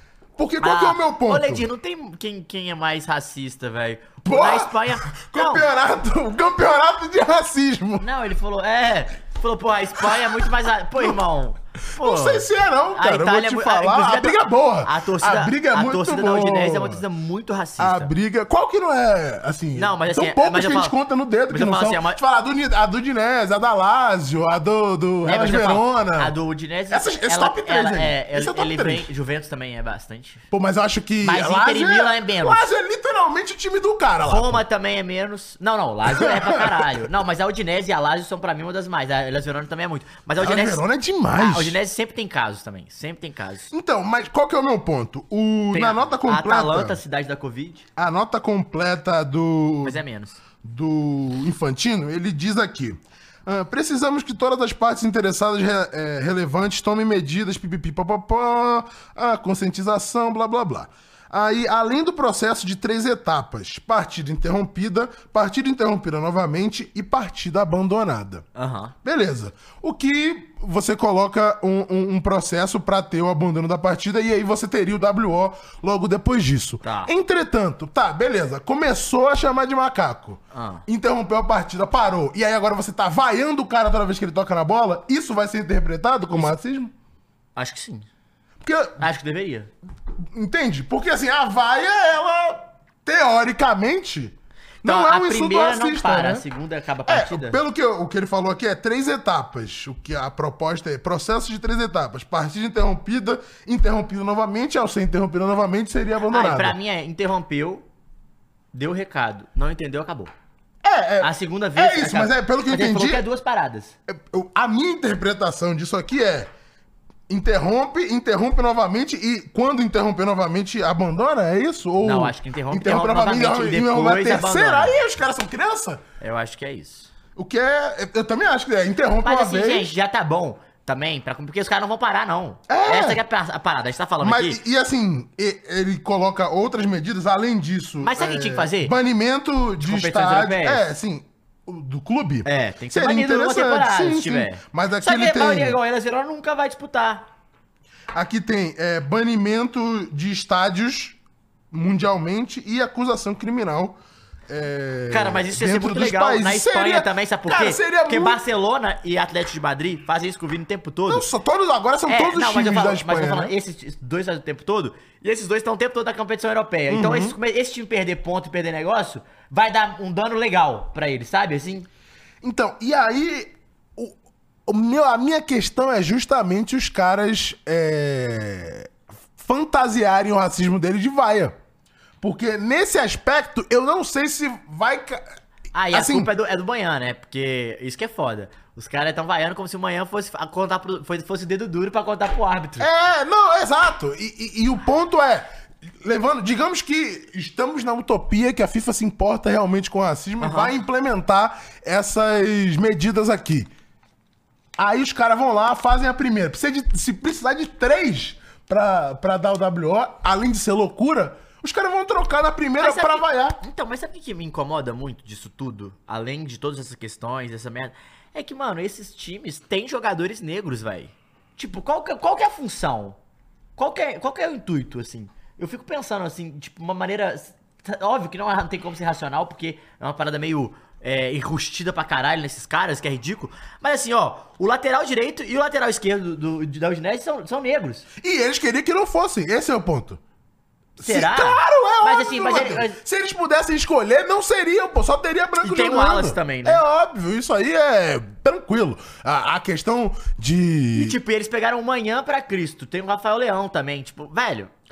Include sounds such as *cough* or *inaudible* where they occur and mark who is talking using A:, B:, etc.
A: Porque *laughs* qual que é o meu ponto?
B: Ah, Ô, Ledir, não tem quem, quem é mais racista, velho.
A: Porra!
B: Na Espanha.
A: *laughs*
B: Não,
A: é? campeonato, um campeonato de racismo.
B: não, ele falou, é. Falou, pô, a Espanha é muito mais. ra-
A: *laughs*
B: Pô, irmão. Pô,
A: Não sei se é não,
B: a
A: cara. Eu vou
B: Itália é
A: te
B: mu-
A: falar,
B: inclusive
A: a, briga é boa.
B: A torcida,
A: a briga é
B: a
A: muito
B: torcida
A: boa.
B: da Udinese é uma torcida muito racista.
A: A briga. Qual que não é, assim.
B: Não, mas assim,
A: São
B: é-
A: poucas
B: mas eu
A: que a gente
B: falo-
A: conta no dedo
B: mas
A: que
B: eu
A: não
B: falo
A: são.
B: assim, é uma-
A: a, gente fala a do, Ni- a do Dinés, a da Lazio, a do, do
B: É,
A: Hellas
B: mas eu falo,
A: Verona.
B: A do Udinese.
A: Essas- esse top três
B: ela,
A: aí.
B: é,
A: Esse é o top
B: ele
A: três.
B: vem. Juventus também é bastante.
A: Pô, mas eu acho que.
B: Mas Inter e Milan é menos.
A: Lazio é literalmente o time do cara lá.
B: Roma também é menos. Não, não, Lazio é pra caralho. Não, mas a Udinese e a Lazio são pra mim uma das mais. A Elas Verona também é muito. Mas a
A: A
B: Udinese.
A: Verona é demais.
B: Ah, a Udinese sempre tem casos também. Sempre tem casos.
A: Então, mas qual que é o meu ponto? O,
B: Tem
A: na
B: a-
A: nota completa.
B: A Atalanta, cidade da Covid,
A: A nota completa do.
B: mas é menos.
A: do Infantino, ele diz aqui. ah, precisamos que todas as partes interessadas re- eh, relevantes tomem medidas, pipipi, papapá, a conscientização, blá blá blá. Aí, além do processo de três etapas: partida interrompida, partida interrompida novamente e partida abandonada.
B: Aham.
A: Beleza. O que você coloca um, um- um processo pra ter o abandono da partida e aí você teria o WO logo depois disso.
B: Tá.
A: Entretanto, tá, beleza. Começou a chamar de macaco.
B: Ah.
A: Interrompeu a partida, parou. E aí agora você tá vaiando o cara toda vez que ele toca na bola? Isso vai ser interpretado como racismo?
B: Acho que sim.
A: Porque,
B: Acho que deveria.
A: entende? Porque assim, a vaia, ela, teoricamente, não
B: Então,
A: é um
B: a
A: insulto
B: primeira
A: racista,
B: não para,
A: né?
B: a segunda acaba a
A: É,
B: partida.
A: pelo que eu- o que ele falou aqui é três etapas. O que a proposta é processo de três etapas. Partida interrompida, interrompida novamente, ao ser interrompida novamente seria
B: Ah, e
A: abandonada.
B: pra mim é, interrompeu, deu o recado, não entendeu, acabou.
A: É, É, é.
B: A segunda vez.
A: É isso, mas é, pelo que eu
B: Mas ele
A: entendi,
B: falou que é duas paradas.
A: é, eu- a minha interpretação disso aqui é. Interrompe, interrompe novamente e quando interromper novamente, abandona? É isso? Ou
B: Não, acho que interrompe,
A: interrompe
B: interrompe
A: novamente,
B: novamente,
A: e interrompe
B: depois
A: a terceira?
B: abandona.
A: Aí os caras são criança?
B: Eu acho que é isso.
A: O que é. Eu também acho que é. Interrompe
B: Mas
A: uma
B: assim,
A: vez.
B: gente, já tá bom também, pra, porque os caras não vão parar, não.
A: É.
B: Essa que é a pa- a parada, a gente tá falando
A: Mas,
B: aqui.
A: e assim, e- ele coloca outras medidas além disso. É,
B: Mas sabe o que tinha que fazer?
A: Banimento de,
B: competições
A: estádio.
B: europeias.
A: É, assim, o- do clube.
B: É, tem que ser
A: Seria
B: banido uma
A: interessante,
B: temporada,
A: sim,
B: se
A: sim.
B: tiver.
A: Mas aqui
B: Só que
A: ele
B: a maioria
A: tem-
B: igual elas viram, nunca vai disputar.
A: Aqui tem é, banimento de estádios mundialmente e acusação criminal. é,
B: Cara, mas isso ia ser
A: dentro
B: muito
A: dos
B: legal. Na
A: países.
B: Espanha
A: Seria-
B: também, sabe por
A: Cara,
B: quê?
A: seria
B: Porque
A: muito...
B: Barcelona e Atlético de Madrid fazem isso com o Vini o tempo todo.
A: Não, só todos, agora são
B: É,
A: todos os
B: mas eu
A: times
B: falo-
A: da Espanha.
B: Mas eu falo,
A: né?
B: esses dois fazem o tempo todo, e esses dois estão o tempo todo na competição europeia. Então,
A: Uhum.
B: esses, come- esse time perder ponto e perder negócio, vai dar um dano legal pra eles, sabe? Assim,
A: Então, e aí, o, o meu, a minha questão é justamente os caras é, fantasiarem o racismo dele de vaia. Porque nesse aspecto, eu não sei se vai. ca- Assim,
B: Ah, e a culpa é do, é do Manhã, né? Porque isso que é foda. Os caras estão vaiando como se o Manhã fosse, a contar pro, fosse, fosse dedo duro pra contar pro árbitro.
A: É, não, exato. E, e- e o ponto é. Levando, digamos que estamos na utopia que a FIFA se importa realmente com o racismo e vai implementar essas medidas aqui. Aí os caras vão lá, fazem a primeira. Precisa de- se precisar de três pra, pra dar o WO, além de ser loucura, os caras vão trocar na primeira
B: Mas sabe
A: pra
B: que-
A: vaiar.
B: Então, mas sabe o que que me incomoda muito disso tudo? Além de todas essas questões, essa merda. É que, mano, esses times têm jogadores negros, velho. Tipo, qual que, qual que é a função? Qual que, é, qual que é o intuito, assim? Eu fico pensando, assim, tipo, uma maneira. Óbvio que não, é- não tem como ser racional, porque é uma parada meio é, enrustida pra caralho nesses caras, que é ridículo. Mas assim, ó, o lateral direito e o lateral esquerdo do, do, da Udinese são, são negros.
A: E eles queriam que não fossem. Esse é o ponto.
B: Será?
A: Se, claro, é
B: Mas,
A: óbvio,
B: assim, mas ele-
A: Matheus.
B: mas-
A: Se eles pudessem escolher, não seriam, pô. Só teria branco
B: E tem o
A: jogando.
B: Wallace também, né?
A: É óbvio, isso aí é tranquilo. A, a questão de...
B: E, tipo, eles pegaram manhã pra Cristo. Tem o Rafael Leão também. Tipo, velho.